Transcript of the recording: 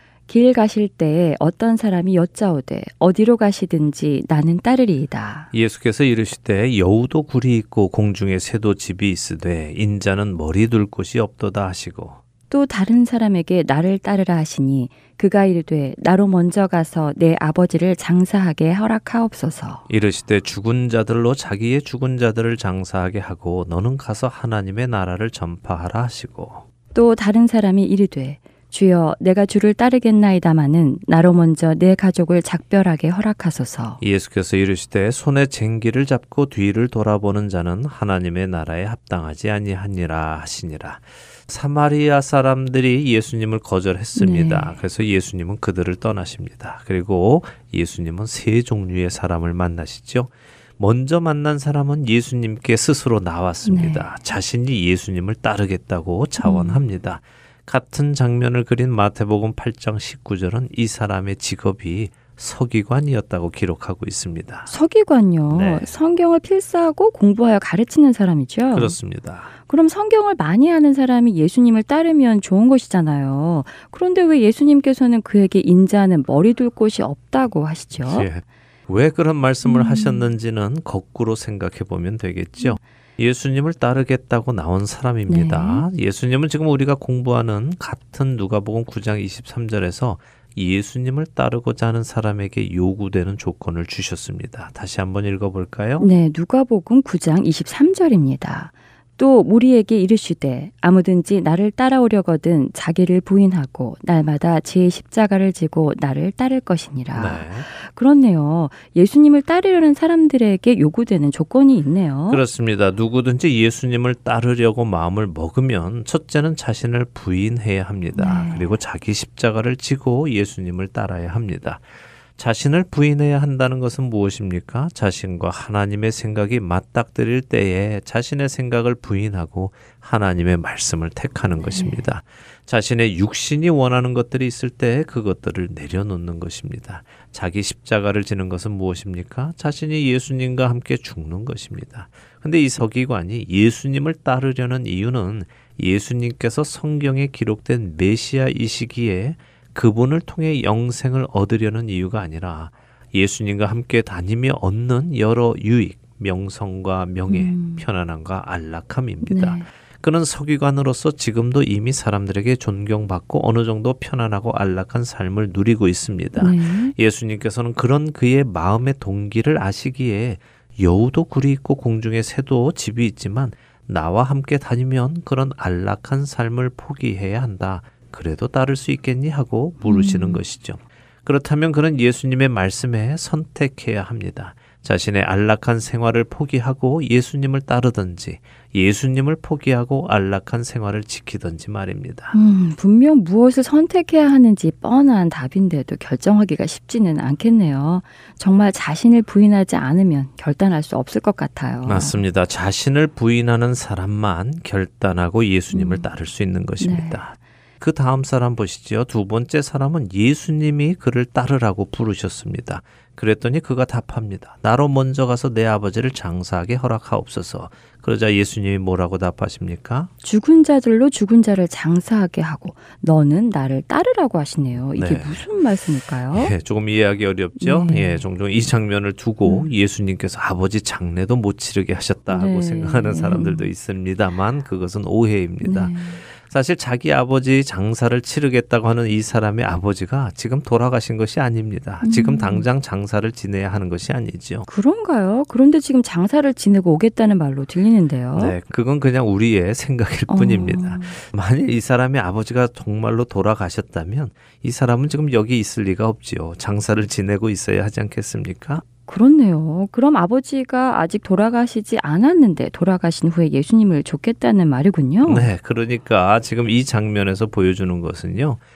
길 가실 때 어떤 사람이 여짜오되 어디로 가시든지 나는 따르리이다. 예수께서 이르시되 여우도 굴이 있고 공중에 새도 집이 있으되 인자는 머리 둘 곳이 없도다 하시고 또 다른 사람에게 나를 따르라 하시니 그가 이르되 나로 먼저 가서 내 아버지를 장사하게 허락하옵소서. 이르시되 죽은 자들로 자기의 죽은 자들을 장사하게 하고 너는 가서 하나님의 나라를 전파하라 하시고 또 다른 사람이 이르되 주여 내가 주를 따르겠나이다마는 나로 먼저 내 가족을 작별하게 허락하소서. 예수께서 이르시되 손에 쟁기를 잡고 뒤를 돌아보는 자는 하나님의 나라에 합당하지 아니하니라 하시니라. 사마리아 사람들이 예수님을 거절했습니다. 네. 그래서 예수님은 그들을 떠나십니다. 그리고 예수님은 세 종류의 사람을 만나시죠. 먼저 만난 사람은 예수님께 스스로 나왔습니다. 자신이 예수님을 따르겠다고 자원합니다. 같은 장면을 그린 마태복음 8장 19절은 이 사람의 직업이 서기관이었다고 기록하고 있습니다. 서기관요. 네. 성경을 필사하고 공부하여 가르치는 사람이죠. 그렇습니다. 그럼 성경을 많이 하는 사람이 예수님을 따르면 좋은 것이잖아요. 그런데 왜 예수님께서는 그에게 인자하는 머리 둘 곳이 없다고 하시죠? 예. 왜 그런 말씀을 음. 하셨는지는 거꾸로 생각해 보면 되겠죠. 예수님을 따르겠다고 나온 사람입니다. 네. 예수님은 지금 우리가 공부하는 같은 누가복음 9장 23절에서 예수님을 따르고자 하는 사람에게 요구되는 조건을 주셨습니다. 다시 한번 읽어볼까요? 네, 누가복음 9장 23절입니다. 또 우리에게 이르시되 아무든지 나를 따라오려거든 자기를 부인하고 날마다 제 십자가를 지고 나를 따를 것이니라. 네. 그렇네요. 예수님을 따르려는 사람들에게 요구되는 조건이 있네요. 그렇습니다. 누구든지 예수님을 따르려고 마음을 먹으면 첫째는 자신을 부인해야 합니다. 네. 그리고 자기 십자가를 지고 예수님을 따라야 합니다. 자신을 부인해야 한다는 것은 무엇입니까? 자신과 하나님의 생각이 맞닥뜨릴 때에 자신의 생각을 부인하고 하나님의 말씀을 택하는 것입니다. 자신의 육신이 원하는 것들이 있을 때 그것들을 내려놓는 것입니다. 자기 십자가를 지는 것은 무엇입니까? 자신이 예수님과 함께 죽는 것입니다. 근데 이 서기관이 예수님을 따르려는 이유는 예수님께서 성경에 기록된 메시아이시기에 그분을 통해 영생을 얻으려는 이유가 아니라 예수님과 함께 다니며 얻는 여러 유익, 명성과 명예, 음. 편안함과 안락함입니다. 네. 그는 서기관으로서 지금도 이미 사람들에게 존경받고 어느 정도 편안하고 안락한 삶을 누리고 있습니다. 네. 예수님께서는 그런 그의 마음의 동기를 아시기에 여우도 굴이 있고 공중에 새도 집이 있지만 나와 함께 다니면 그런 안락한 삶을 포기해야 한다. 그래도 따를 수 있겠니 하고 물으시는 음. 것이죠. 그렇다면 그는 예수님의 말씀에 선택해야 합니다. 자신의 안락한 생활을 포기하고 예수님을 따르든지 예수님을 포기하고 안락한 생활을 지키든지 말입니다. 음, 분명 무엇을 선택해야 하는지 뻔한 답인데도 결정하기가 쉽지는 않겠네요. 정말 자신을 부인하지 않으면 결단할 수 없을 것 같아요. 맞습니다. 자신을 부인하는 사람만 결단하고 예수님을 음. 따를 수 있는 것입니다. 그 다음 사람 보시죠. 두 번째 사람은 예수님이 그를 따르라고 부르셨습니다. 그랬더니 그가 답합니다. 나로 먼저 가서 내 아버지를 장사하게 허락하옵소서. 그러자 예수님이 뭐라고 답하십니까? 죽은 자들로 죽은 자를 장사하게 하고 너는 나를 따르라고 하시네요. 이게 네. 무슨 말씀일까요? 예, 조금 이해하기 어렵죠? 네. 예, 종종 이 장면을 두고 음. 예수님께서 아버지 장례도 못 치르게 하셨다고 네. 생각하는 사람들도 있습니다만 그것은 오해입니다. 네. 사실 자기 아버지 장사를 치르겠다고 하는 이 사람의 아버지가 지금 돌아가신 것이 아닙니다. 음. 지금 당장 장사를 지내야 하는 것이 아니죠. 그런가요? 그런데 지금 장사를 지내고 오겠다는 말로 들리는데요. 네, 그건 그냥 우리의 생각일 어, 뿐입니다. 만일 이 사람의 아버지가 정말로 돌아가셨다면 이 사람은 지금 여기 있을 리가 없지요. 장사를 지내고 있어야 하지 않겠습니까? 그렇네요. 그럼 아버지가 아직 돌아가시지 않았는데 돌아가신 후에 예수님을 줬겠다는 말이군요. 네, 그러니까 지금 이 장면에서 보여주는 것은요.